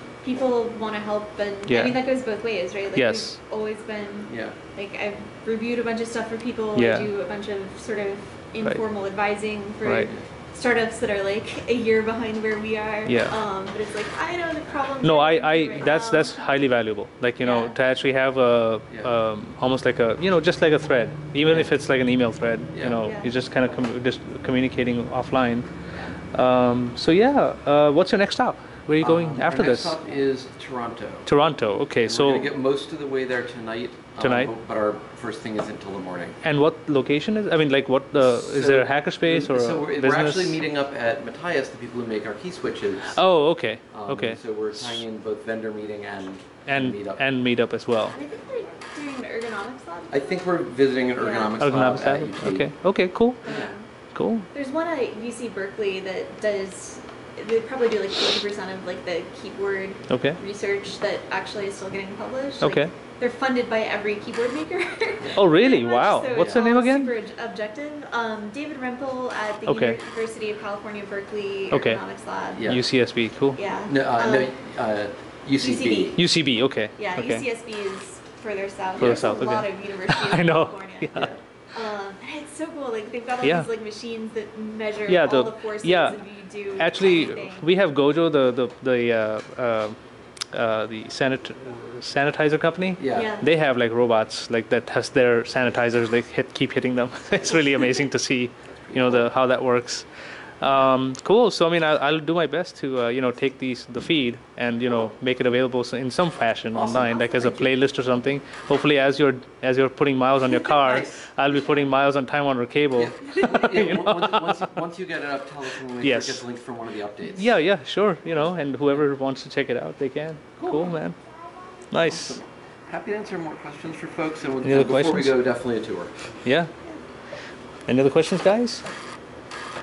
people want to help, and Yeah. I mean that goes both ways, right? Like Yes. we've always been Yeah. like I've reviewed a bunch of stuff for people. Yeah. I do a bunch of sort of informal advising for Right. startups that are like a year behind where we are. Yeah. Um, but it's like I know the problem. No, I, I right that's now. that's highly valuable. Like you know, Yeah. to actually have a Yeah. um, almost like a you know just like a thread, even if it's like an email thread. Yeah. You know, Yeah. you're just kind of com- just communicating offline. Um, so yeah, uh, what's your next stop? Where are you going Um, after our next this? stop is Toronto. Toronto. Okay, And so we're gonna get most of the way there tonight. um, Tonight? but- But our first thing is until the morning. and what location is? I mean, like, what uh, is there a hackerspace or So a we're, business? we're actually meeting up at Matias, the people who make our key switches. Oh, okay, Um, okay, So we're tying in both vendor meeting and and meetup. and meet up as well. And I think they're doing an ergonomics lab. I think we're visiting an Yeah. ergonomics lab Ergonomics at lab? UT. Okay, okay, cool, Yeah. cool. There's one at UC Berkeley that does. They probably do like 50% of like the keyboard Okay, research that actually is still getting published. Okay. Like, they're funded by every keyboard maker. Oh, really? Wow. so What's it's the name again? Super ob- objective. Um, David Rempel at the Okay. University of California, Berkeley Okay. Ergonomics Lab. Yeah. UCSB, cool. Yeah. No, uh, Um, no, uh, UCB. UCB. UCB, okay. Yeah, okay. UCSB is further south. Further There's south, a okay. lot of universities I in know, California. yeah. And it's so cool. Like they've got all Yeah. these like machines that measure Yeah, all the- the, forces yeah. if you do Actually, anything. we have Gojo, the the the uh, uh, uh, the sanit- sanitizer company. Yeah. Yeah. They have like robots like that has their sanitizers. They hit, keep hitting them. it's really amazing to see, you know, the how that works. Um, cool. So I mean, I'll, I'll do my best to uh, you know take these the feed and you know make it available in some fashion Awesome, online, like as a playlist or something. Hopefully, as you're as you're putting miles on your car, Nice. I'll be putting miles on Time Warner Cable. Yeah, yeah, once, once, once you get it up, tell us we'll make Yes. gets linked from one of the updates. Yeah, yeah, sure. You know, and whoever wants to check it out, they can. Cool, Cool. man. Nice. Awesome. Happy to answer more questions for folks. And we'll, Any other before questions? we go, definitely a tour. Yeah. Any other questions, guys?